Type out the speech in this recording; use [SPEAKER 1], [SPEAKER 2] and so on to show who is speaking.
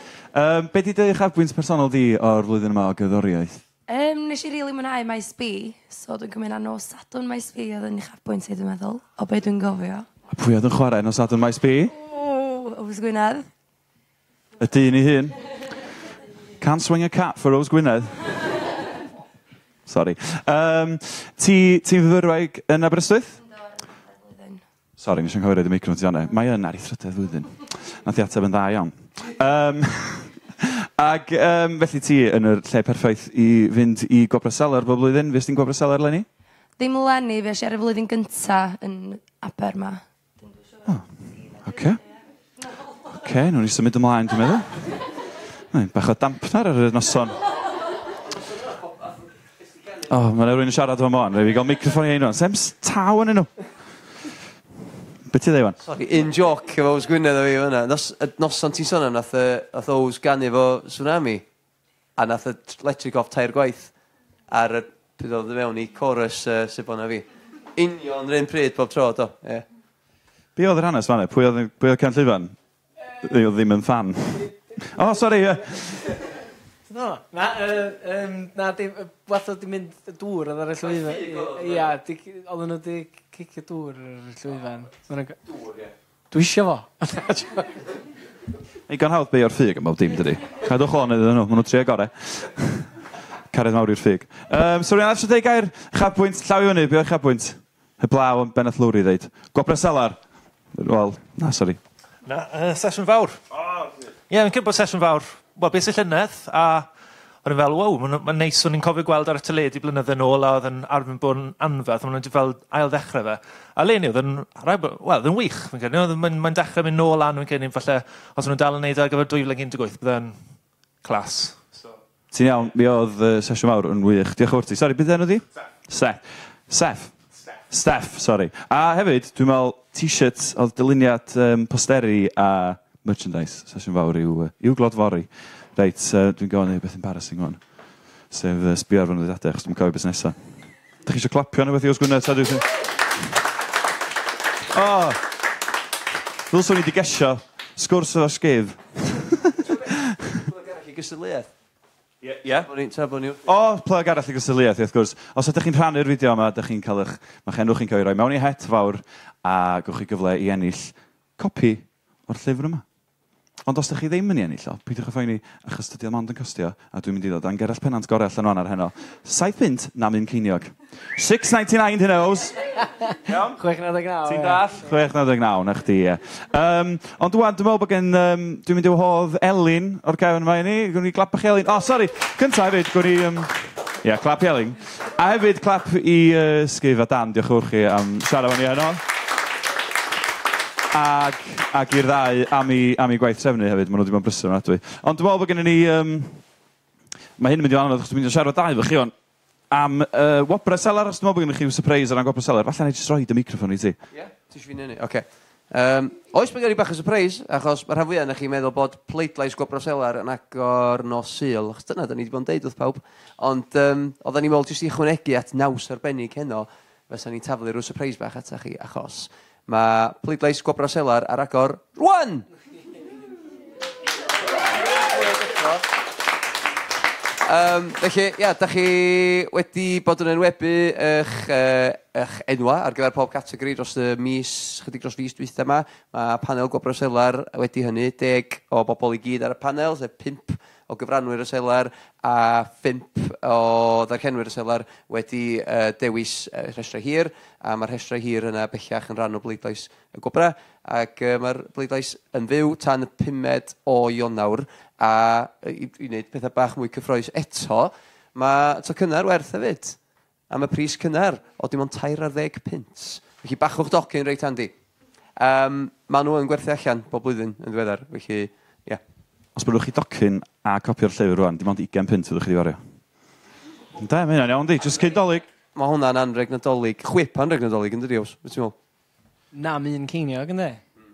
[SPEAKER 1] Um, be di dy chafbwynt personol di o'r flwyddyn yma o gyddoriaeth?
[SPEAKER 2] Um, nes i rili really mwynhau Maes B, so dwi'n cymryd â nos Sadwn Maes B oedd yn eich uchafbwynt i dwi'n meddwl, o be dwi'n gofio.
[SPEAKER 1] A pwy oedd yn chwarae nos adon maes B?
[SPEAKER 2] O, Ows Gwynedd.
[SPEAKER 1] Y dyn i hun. Can't swing a cat for Ows Gwynedd. Sorry. Um, ti, ti'n fyfyrweg yn Aberystwyth? Sorry, nes i'n cofio cofio'r meicro ti anna. Mae yn ar ei thrydedd flwyddyn. Nath i ateb yn dda iawn. Um, Ac um, felly ti yn y lle perffaith i fynd i Gobreselar bob blwyddyn. Fes ti'n Gobreselar Lenny?
[SPEAKER 2] Ddim Lenny, fe eisiau ar y flwyddyn gynta yn Aber ma.
[SPEAKER 1] Oce. Oce, nhw'n ni symud ymlaen, dwi'n meddwl. Mae'n bach o dampnar ar y noson. O, oh, mae'n rhywun yn siarad fan mon. Rhaid fi gael microffon i ein rhan. Sems taw yn nhw. Be ti ddeu fan?
[SPEAKER 3] Sorry, un joc efo Ows Gwynedd o fi fyna. Nos, noson ti'n sôn am nath, nath Ows gannu efo tsunami. A nath y electric off tair gwaith. Ar y... Pyd oedd mewn i chorus uh, sef fi. Union rhywun pryd bob tro, do. Yeah.
[SPEAKER 1] Be oedd yr hanes fan e? Pwy oedd, pwy oedd Ken Llyfan? Ei oedd ddim yn fan. O, oh, sori. Uh...
[SPEAKER 4] No, na, uh, um, na, dim, wath oedd di mynd dŵr oedd ar y llwyfan. Ia, oedd nhw di cicio dŵr ar y llwyfan. Dŵr, ie. Dwi isio fo.
[SPEAKER 1] Ei gan hawdd be o'r ffug am bob dim, dydy. Cadwch o'n iddyn nhw, maen nhw tri gore. Caredd mawr i'r ffug. Um, Sori, na, eisiau dweud gair chabwynt, llaw i fyny, be o'r chabwynt? Heblaw yn Beneth Lwri ddeud. Gwobra Selar. Wel, na, sori.
[SPEAKER 5] Na, uh, sesiwn fawr. O, Ie, yeah, yn cyd bod sesiwn fawr. Wel, beth sy'n llynedd, a O'n i'n fel, wow, mae'n ma neis o'n i'n cofio gweld ar y teledu blynydde yn ôl a oedd yn arfer bod yn anferth, ond wedi fel ail ddechrau fe. A Leni, oedd yn, wel, oedd yn wych, fi'n cynnig, oedd mae'n ma dechrau mynd nôl an, fi'n cynnig, falle, os nhw'n dal yn neud ar gyfer 2018, byddai'n clas. So.
[SPEAKER 1] Ti'n iawn, mi oedd uh, sesiwn mawr yn wych. Diolch yn fawr ti. Sori, beth enw di? Seth. Seth. Seth. Steph, sorry. A hefyd, dwi'n meddwl t-shirts oedd dyluniad um, posteri a merchandise. Sesiwn fawr i'w, uh, i'w glodfori. Reit, uh, dwi'n gofyn i beth embarrassing hwn. Sef uh, sbio ar fy o achos dwi'n cofio beth nesaf. Dych chi eisiau clapio neu beth i os gwneud? Ta dwi'n... O! Oh. Ddylswn i di gesio. Sgwrs o'r sgydd.
[SPEAKER 3] Gwyd arall i gysylltiad.
[SPEAKER 1] Ie. Yeah.
[SPEAKER 3] Ni'n ta bod ni'n...
[SPEAKER 1] O, plug arall i gysyliaeth, wrth gwrs. Os ydych chi'n rhannu'r fideo yma, ydych chi'n cael eich... Mae'ch enw chi'n cael ei roi mewn i het fawr a gywch chi gyfle i ennill copi o'r llyfr yma. Ond os ydych chi ddim yn ei ennill o, peidiwch â phoeni, achos dydy o mond yn costio, a dwi'n mynd i ddod â'n gerall penant gorau allan o'n ar heno. 7 pint na mynd ceiniog. 6.99 hyn oes.
[SPEAKER 4] 6.99.
[SPEAKER 1] Ti'n dall? 6.99 na chdi, ie. Um, ond dwi'n meddwl bod gen, um, dwi'n mynd i'w hodd Elin o'r cefn yma i ni. Gwn i glapach Elin. O, oh, sori. Cyntaf hefyd, gwn i... Um, Ie, yeah, clap i Elin. A hefyd clap i uh, Sgif a Dan, diolch wrth chi am siarad fan i heno. Ag, ag i'r ddau am i, am i gwaith trefnu hefyd, maen nhw wedi bod yn brysur yna dwi. Ond dwi'n meddwl bod gen i ni... Um, mae hyn yn mynd i anodd, achos dwi'n mynd i siarad dau fy chi on, am uh, Wopra Selar, os dwi'n meddwl bod gen i chi surprise ar Wopra Selar, falle na i just roi dy microfon i ti.
[SPEAKER 3] Ie, yeah, ti eisiau fi nynnu, oce. Um, oes bod gen i bach o surprise, achos mae'r rhan fwyaf yna chi'n meddwl bod pleidlais Gwobro Selar yn agor nos syl, achos dyna da ni wedi bod yn deud wrth pawb, ond um, oedden ni'n meddwl jyst i chwnegu at naws arbennig heno, fysa ni'n taflu rhyw surprise bach atach chi, achos Mae pleidlais Gwobra Selar ar agor rwan! Um, felly, ia, da chi wedi bod yn enwebu eich, uh, eich enwa ar gyfer pob categori dros y mis, chydig dros fus dwytha yma. Mae panel Gwobra Selar wedi hynny, deg o bobl i gyd ar y panel, sef pimp o gyfranwyr y selar a phimp o ddarllenwyr y selar wedi uh, dewis uh, rhestrau hir a mae'r rhestrau hir yna bellach yn rhan o bleidlais y gwbra ac uh, mae'r bleidlais yn fyw tan y pumed o Ionawr a i, i wneud pethau bach mwy cyffroes eto mae to cynnar werth hefyd am y pris cynnar o dim ond 30 pint. Felly bachwch docyn reit handi. Um, maen nhw yn gwerthu allan bob blwyddyn yn ddiweddar, felly ie. Yeah.
[SPEAKER 1] Os byddwch chi docyn a copio'r llyfr rwan, dim ond 20 pint fyddwch chi wedi wario. Da, mae hynna'n iawn di, jyst cyn dolyg.
[SPEAKER 3] Mae hwnna'n anreg nadolig, chwip anreg nadolig yn dydi os, beth ti'n meddwl?
[SPEAKER 4] Na mi'n ceiniog, ynddo?